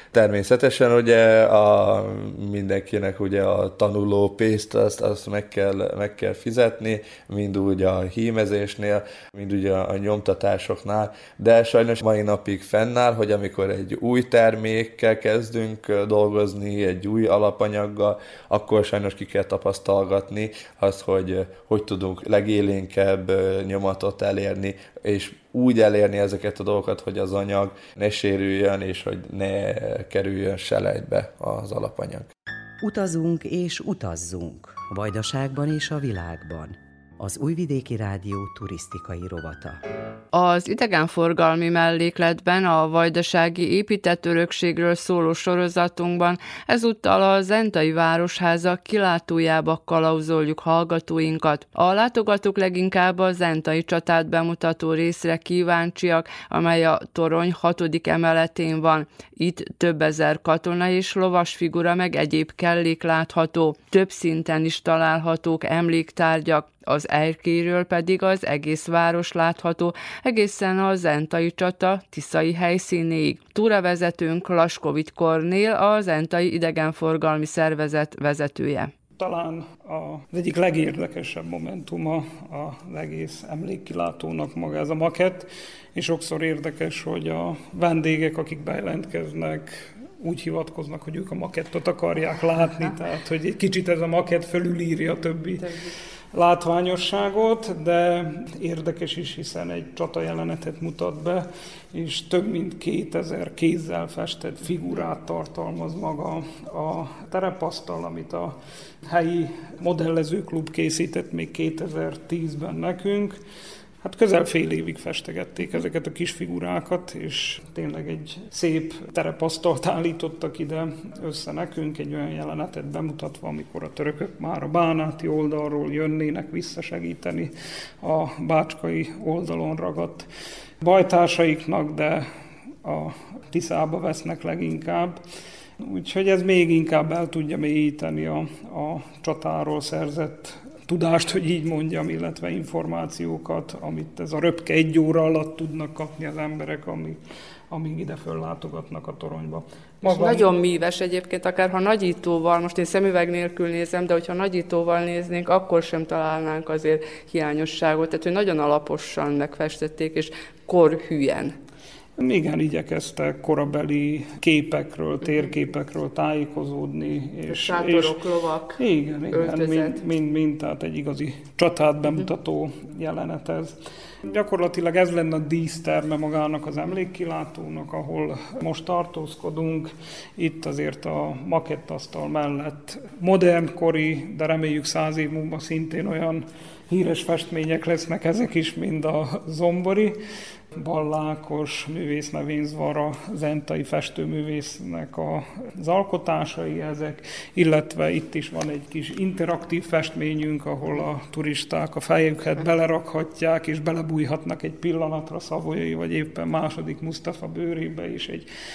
Természetesen ugye a, mindenkinek ugye a tanuló pénzt azt, azt meg, kell, meg kell fizetni, mind úgy a hímezésnél, mind ugye a nyomtatásoknál, de sajnos mai napig fennáll, hogy amikor egy új termékkel kezdünk dolgozni, egy új alapanyaggal, akkor sajnos ki kell tapasztalgatni azt, hogy hogy tudunk legélénkebb nyomatot elérni, és úgy elérni ezeket a dolgokat, hogy az anyag ne sérüljön, és hogy ne kerüljön selejtbe az alapanyag. Utazunk és utazzunk, Vajdaságban és a világban az Újvidéki Rádió turisztikai rovata. Az idegenforgalmi mellékletben a vajdasági épített örökségről szóló sorozatunkban ezúttal a Zentai Városháza kilátójába kalauzoljuk hallgatóinkat. A látogatók leginkább a Zentai csatát bemutató részre kíváncsiak, amely a torony hatodik emeletén van. Itt több ezer katona és lovas figura meg egyéb kellék látható. Több szinten is találhatók emléktárgyak. Az erkéről pedig az egész város látható, egészen a Zentai csata tiszai helyszínéig. Túravezetőnk Laskovics Kornél, az Zentai idegenforgalmi szervezet vezetője talán az egyik legérdekesebb momentuma az egész emlékkilátónak maga ez a makett, és sokszor érdekes, hogy a vendégek, akik bejelentkeznek, úgy hivatkoznak, hogy ők a makettot akarják látni, tehát hogy egy kicsit ez a makett fölülírja a többi látványosságot, de érdekes is, hiszen egy csata jelenetet mutat be, és több mint 2000 kézzel festett figurát tartalmaz maga a terepasztal, amit a helyi modellezőklub készített még 2010-ben nekünk. Hát közel fél évig festegették ezeket a kis figurákat, és tényleg egy szép terepasztalt állítottak ide össze nekünk, egy olyan jelenetet bemutatva, amikor a törökök már a bánáti oldalról jönnének visszasegíteni a bácskai oldalon ragadt bajtársaiknak, de a Tiszába vesznek leginkább. Úgyhogy ez még inkább el tudja mélyíteni a, a csatáról szerzett tudást, hogy így mondjam, illetve információkat, amit ez a röpke egy óra alatt tudnak kapni az emberek, amíg, amíg ide föllátogatnak a toronyba. Maga... És nagyon míves egyébként, akár ha nagyítóval, most én szemüveg nélkül nézem, de hogyha nagyítóval néznénk, akkor sem találnánk azért hiányosságot. Tehát, hogy nagyon alaposan megfestették, és korhűen. Igen, igyekeztek korabeli képekről, térképekről tájékozódni. És, Sátorok, és, lovak, Igen, igen mind, mind, mind, tehát egy igazi csatát bemutató jelenet ez. Gyakorlatilag ez lenne a díszterme magának az emlékkilátónak, ahol most tartózkodunk. Itt azért a makettasztal mellett modernkori, de reméljük száz év múlva szintén olyan híres festmények lesznek ezek is, mint a zombori. Ballákos művész Nevénzvara, zentai festőművésznek az alkotásai ezek, illetve itt is van egy kis interaktív festményünk, ahol a turisták a fejüket belerakhatják, és belebújhatnak egy pillanatra Szavolyai, vagy éppen második Mustafa bőrébe, és egy